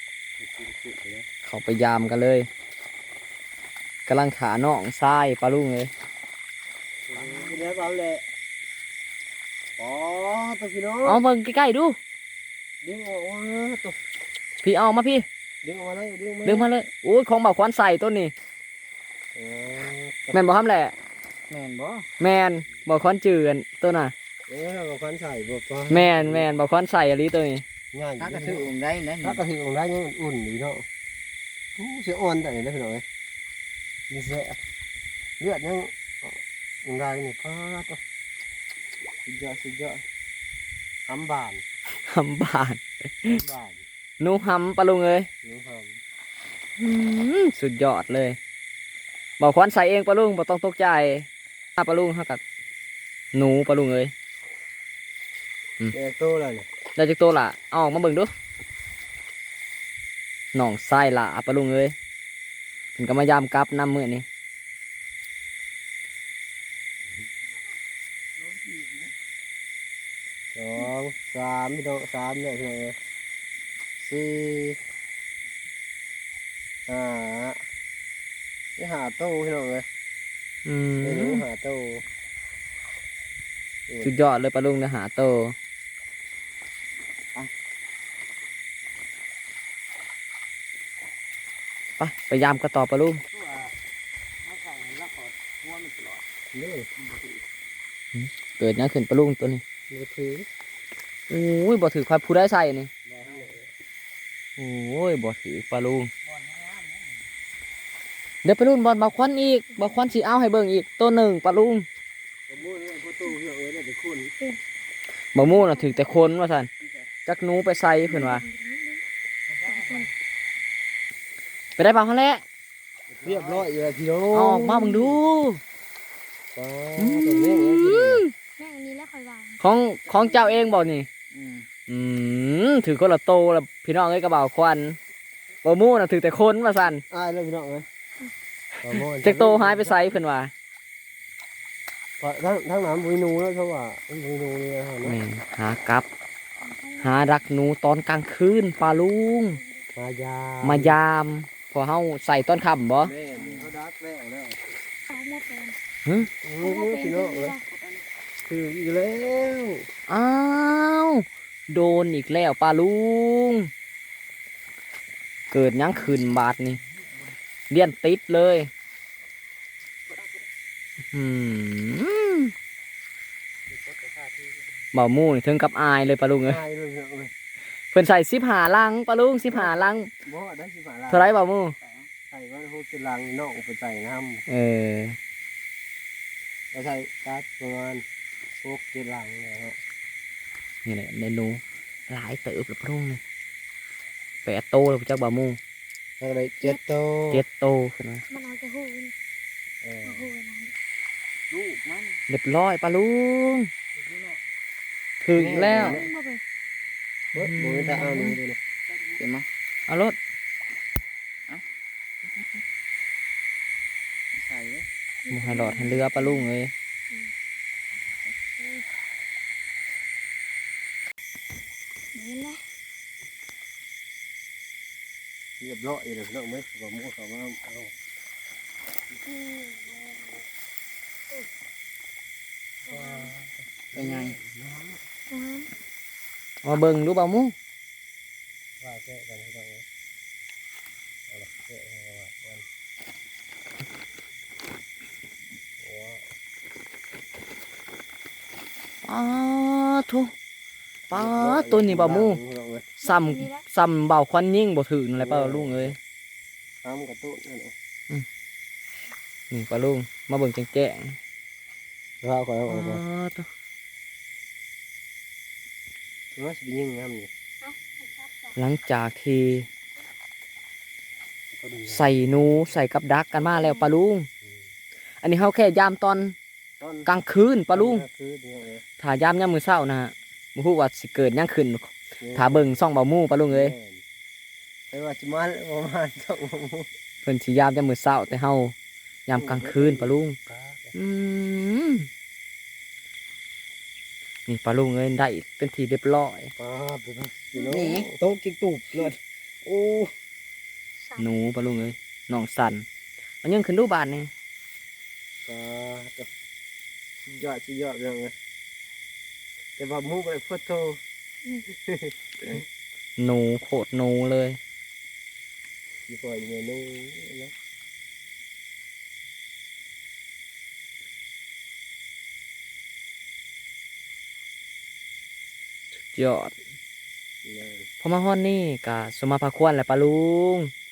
เขาไปยามกันเลยกำลังขาน่องทรายปะลุงเอ้ยเดี๋ยวเอาเลยอ๋อตัวพี่น้องเอาเบิ่งใกล้ๆดูดึงออกมาตัวพี่เอามาพี่ดึงออกมาเลยดึงมาดึงมาเลยโอ้ยของเบาควันใส่ต้นนี้เออแม่นบ่ครับแหละแม่นบ่แมนเบาควันจืดต้นน่ะ เออเราพันใส่บ่ปะแมนแมนเบาควันใส่อะไรตัวนี้ง่ายถ้ากระถือองได้นะถ้ากระถือของได้ยังอุ่นอยู่เนาะอู้เสียอ่อนแต่ไหนได้พี่น้อยมีเสียเลือดยังองได้นี่พาตัวสุดยอดสุดยอดทำบานหำบานทำบานหนูหำปะลุงเอ้ยนี่ทอืมสุดยอดเลยเบาควันใส่เองปะลุงบ่ต้องตกใจถ้าปะลุงเท่ากับหนูปะลุงเอ้ยำแกโตแล้วเนี่ยได้จักตัวล่ะเอาออกมาเบิ่งดูหนองไส้ละปะลุงเอ้ยเพิ่นก็มายามกลับน้ำมื้อนี้สองสามพี่น้องสามเนี่ยพี่น้องเอ้ยสี่ห้านี่หาโตพี่น้องเลยอืไม่รู้มหาโต สุดยอดเลยปะลุงเนื้อหาโตไปไปยามกระต่อปะลุงตัวเขาใส่แล้วขอหัวมันตลอดนี่เกิดหยังขึ้นปะลุงตัวนี้มือถือโอ้ยบ่ถือควายผู้ได้ใส่นี่โอ้ยบ่ถือปะลุงเดี๋ยวปะลุงบอลบาควันอีกบาควันสิเอาให้เบิ่งอีกตัวหนึ่งปะลุงผมพูดเลยพ่อตู้พี่น้องเอ้ยเนี่ยเดี๋ยวคุณบ่มู่น่ะถือแต่คนว่าซั่นจักหนูไปใส่เพิ่นว่า ไปได้บ่าเขาแหละเรียบร้อยเลยพี่น้องเอาออกมาเบิ่งดูป้าตัวนี้เนี่ยพี่น้องแม่งอันนี้แล้วคอยวางของของเจ้าเองบ่นี่ อืมอืมถือคนละโตแล้วพี่น้องเอ้ยกระเบาควันบ่มู่น่ะถือแต่คนว่าซั่นอายเลยพี่น้องเอ้ยป้าโมนจักโตหายไปใส่เพิ่นว่าป้าทั้งทั้งน้ำบุยนูแล้วเขาว่าบุยนูนี่นะฮะแม่นหากับ หารักหนูตอนกลางคืนปลาลุง มายาม มายาม พอเฮาใส่ต้นค่ำบ่แม่นี่เขาดักแล้วแล้วเอาหมดเลยอืเอาหมดอเลยพี่น้องเอ้ยคืออีกแล้วอ้าวโดนอีกแล้วปลาลุง เกิดหยังขึ้นบาดนี่เลียนติดเลยอืมเบาหมู่นี่ถึงกับอายเลยปลาลุงเอ้ยอาย เลยพี่น้องเอ้ยเพิ่นใส่สิบหาลังปลาลุงสิบหาลังบ่ได้สิบาทละเท่าไรเบาหมู่ใส่ไว้พวกเป็นลังนอกไปใส่น้เออำเราใส่การ์ดประมาณพวกเป็นลังเนี่ยฮะนี่แหละเมนูหลายเติบเลยปลาลุงนี่แปดโตเลยจักเบาหมู่อะไรเจ็ดโตเจ็ดโตขึ้นมามันเอาจะหูนเออเอาหูนนะลูกมันเรียบร้อยปลาลุงถึงแล้ว เอาไปเบิดบ่มีตาเอาหนูดูนะเห็นไหมเอารถใส่เลยหมูให้หลอดให้เรือปลาลุงเลยนี่แหละเรียบร้อยเลยพี่น้องไหมบ่มั่วเขาว่าเอาอืมเป็นไงน้ มาเบิ่งดูเบาหมูว่าแกะกันพี่น้องเอ้ยเอาละแกะให้เขาว่าก่อนโอ้ป้าทุป้าตัวนี้เบาหมูพี่น้องเอ้ยซ้ำซ้ำเบาควันยิ่งบ่ถึงอะไรปลาลุงเอ้ยทำกระตุ้นนั่นเองนี่ปลาลุงมาเบิ่งแจ้งว่าก่อนๆเอาป้าก่อนตัว ว่าสิยิงน้ำนี่ำเอาเอาจับก่อนหลังจากที่ก็ดีนะใส่หนูใส่กับดักกันมาแล้วปลาลุง อันนี้เฮาแค่ยามตอนตอนกลางคืนปลาลุงคือเดียวเลยถ้ายามยามมื้อเช้านะฮะบ่ฮู้ว่าสิเกิดหยังขึ้นถ้าเบิ่งซ่องเบาหมูปลาลุงเอ้ยไปว่าจิมาประมาณสองโมงเพิ่นสิยามยามมื้อเช้าแต่เฮายามกลางคืนปลาลุงอืม นี่ปลาลุงเอ้ยได้เป็นทีเรียบร้อยป้าไปนะพี่น้องโต๊ะกิ๊กตูบเลยโอ้หนูปลาลุงเอ้ยน้องสันมันยังขึ้นดูบานนี่ป้าจะยอดสุดยอดเรื่องเลยแต่ว่าหมูไปพุทโธหนูโคตรหนูเลยสิปล่อยเมนูนะ ยอดพอมาฮอนนี่กะสมมาพาควรแหละปะลุง